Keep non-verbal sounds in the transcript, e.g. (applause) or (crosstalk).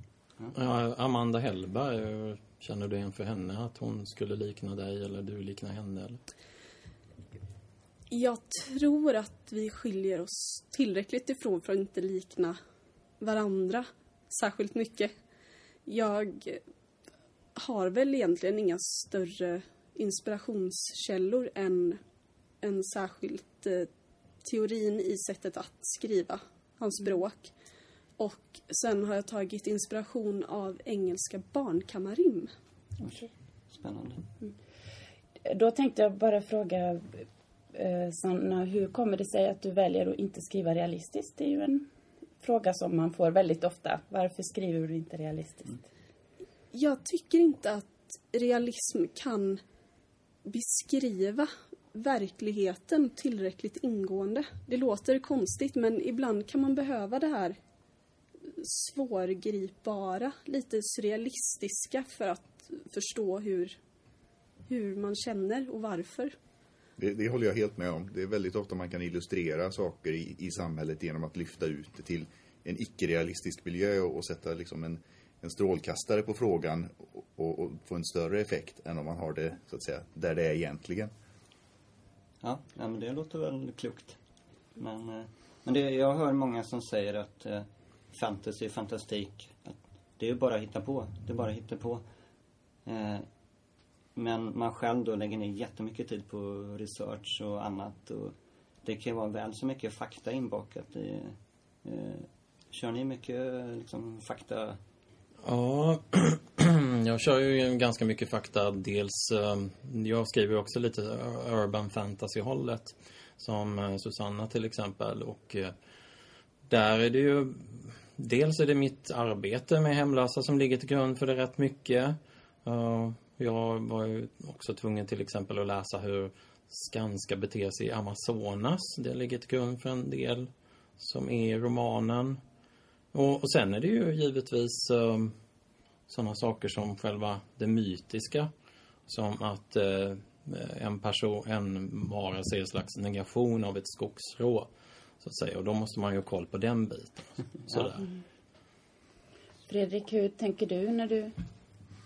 Ja, Amanda Hellberg, känner du igen för henne att hon skulle likna dig eller du likna henne? Eller? Jag tror att vi skiljer oss tillräckligt ifrån för att inte likna varandra särskilt mycket. Jag har väl egentligen inga större inspirationskällor än en särskilt eh, teorin i sättet att skriva, hans språk. Och sen har jag tagit inspiration av engelska barnkammarrim. spännande. Då tänkte jag bara fråga eh, Sanna, hur kommer det sig att du väljer att inte skriva realistiskt? Det är ju en fråga som man får väldigt ofta. Varför skriver du inte realistiskt? Jag tycker inte att realism kan beskriva verkligheten tillräckligt ingående. Det låter konstigt men ibland kan man behöva det här svårgripbara, lite surrealistiska för att förstå hur, hur man känner och varför. Det, det håller jag helt med om. Det är väldigt ofta man kan illustrera saker i, i samhället genom att lyfta ut det till en icke-realistisk miljö och, och sätta liksom en, en strålkastare på frågan och, och, och, få en större effekt än om man har det så att säga där det är egentligen. Ja, ja men det låter väl klokt. Men, eh, men det, jag hör många som säger att eh, fantasy, fantastik, att det är ju bara att hitta på. Det är bara att hitta på. Eh, men man själv då lägger ner jättemycket tid på research och annat. Och det kan ju vara väl så mycket fakta inbakat i... Eh, kör ni mycket eh, liksom, fakta? Ja, (clears throat) jag kör ju ganska mycket fakta. Dels, ehm, jag skriver också lite eh, urban fantasy-hållet. Som eh, Susanna till exempel. Och eh, där är det ju... Dels är det mitt arbete med hemlösa som ligger till grund för det rätt mycket. Jag var ju också tvungen till exempel att läsa hur Skanska beter sig i Amazonas. Det ligger till grund för en del som är i romanen. Och, och sen är det ju givetvis um, sådana saker som själva det mytiska. Som att uh, en person, en varelse är en slags negation av ett skogsrå. Så att säga. Och då måste man ju ha koll på den biten. Sådär. Ja. Fredrik, hur tänker du när du